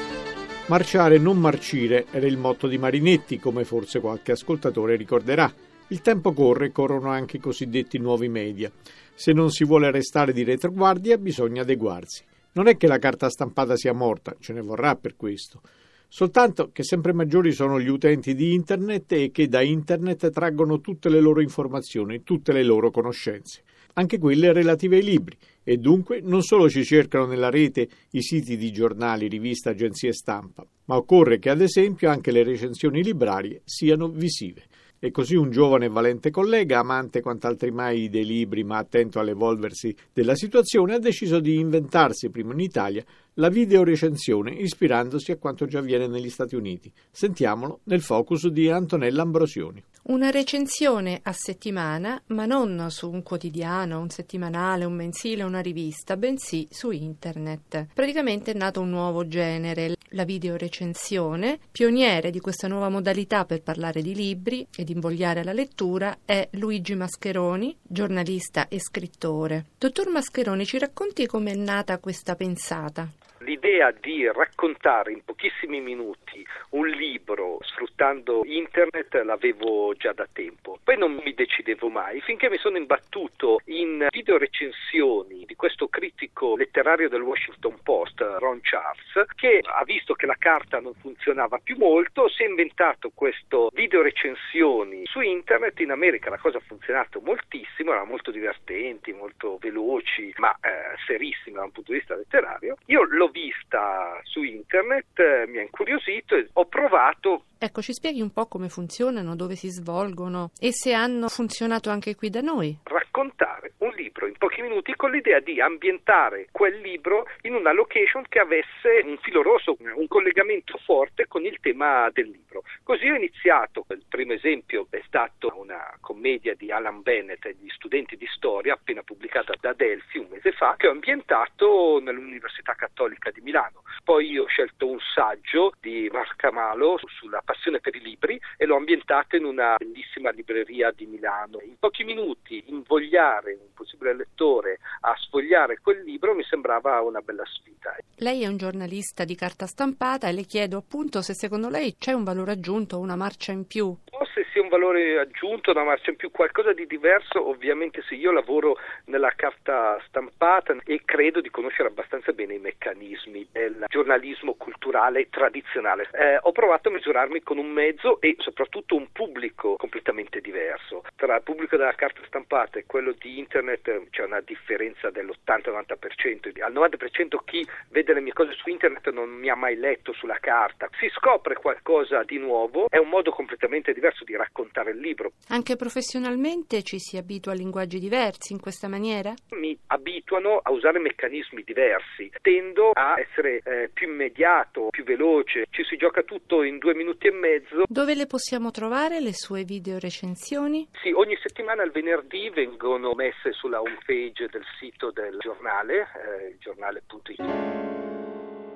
Marciare non marcire era il motto di Marinetti, come forse qualche ascoltatore ricorderà. Il tempo corre corrono anche i cosiddetti nuovi media. Se non si vuole restare di retroguardia bisogna adeguarsi. Non è che la carta stampata sia morta, ce ne vorrà per questo. Soltanto che sempre maggiori sono gli utenti di Internet e che da Internet traggono tutte le loro informazioni, tutte le loro conoscenze anche quelle relative ai libri, e dunque non solo ci cercano nella rete i siti di giornali, riviste, agenzie stampa, ma occorre che ad esempio anche le recensioni librarie siano visive. E così un giovane e valente collega, amante quant'altri mai dei libri ma attento all'evolversi della situazione, ha deciso di inventarsi prima in Italia la videorecensione ispirandosi a quanto già avviene negli Stati Uniti. Sentiamolo nel focus di Antonella Ambrosioni. Una recensione a settimana, ma non su un quotidiano, un settimanale, un mensile, una rivista, bensì su internet. Praticamente è nato un nuovo genere, la videorecensione. Pioniere di questa nuova modalità per parlare di libri ed invogliare alla lettura è Luigi Mascheroni, giornalista e scrittore. Dottor Mascheroni, ci racconti com'è nata questa pensata? L'idea di raccontare in pochissimi minuti un libro sfruttando internet l'avevo già da tempo. Poi non mi decidevo mai finché mi sono imbattuto in video recensioni di questo critico letterario del Washington Post, Ron Charles, che ha visto che la carta non funzionava più molto, si è inventato questo video recensioni su internet. In America la cosa ha funzionato moltissimo, erano molto divertenti, molto veloci, ma eh, serissime da un punto di vista letterario. Io l'ho vista su internet, eh, mi ha incuriosito e ho provato Ecco, ci spieghi un po' come funzionano, dove si svolgono e se hanno funzionato anche qui da noi. Raccontare un libro in pochi minuti con l'idea di ambientare quel libro in una location che avesse un filo rosso, un collegamento forte con il tema del libro. Così ho iniziato. Il primo esempio è stato una commedia di Alan Bennett e gli studenti di storia, appena pubblicata da Delphi un mese fa, che ho ambientato nell'Università Cattolica di Milano. Poi ho scelto un saggio di Marc Amalo sulla passione per i libri e l'ho ambientato in una bellissima libreria di Milano. In pochi minuti invogliare un possibile lettore a sfogliare quel libro mi sembrava una bella sfida. Lei è un giornalista di carta stampata e le chiedo appunto se secondo lei c'è un valore aggiunto, una marcia in più valore aggiunto, marcia in più, qualcosa di diverso, ovviamente se io lavoro nella carta stampata e credo di conoscere abbastanza bene i meccanismi del giornalismo culturale tradizionale. Eh, ho provato a misurarmi con un mezzo e soprattutto un pubblico completamente diverso. Tra il pubblico della carta stampata e quello di internet c'è una differenza dell'80-90%. Al 90% chi vede le mie cose su internet non mi ha mai letto sulla carta. Si scopre qualcosa di nuovo, è un modo completamente diverso di raccontare il libro. Anche professionalmente ci si abitua a linguaggi diversi in questa maniera? Mi abituano a usare meccanismi diversi. Tendo a essere eh, più immediato, più veloce. Ci si gioca tutto in due minuti e mezzo. Dove le possiamo trovare le sue video recensioni? Sì, ogni settimana il venerdì vengono messe sulla home page del sito del giornale, eh, giornale.it.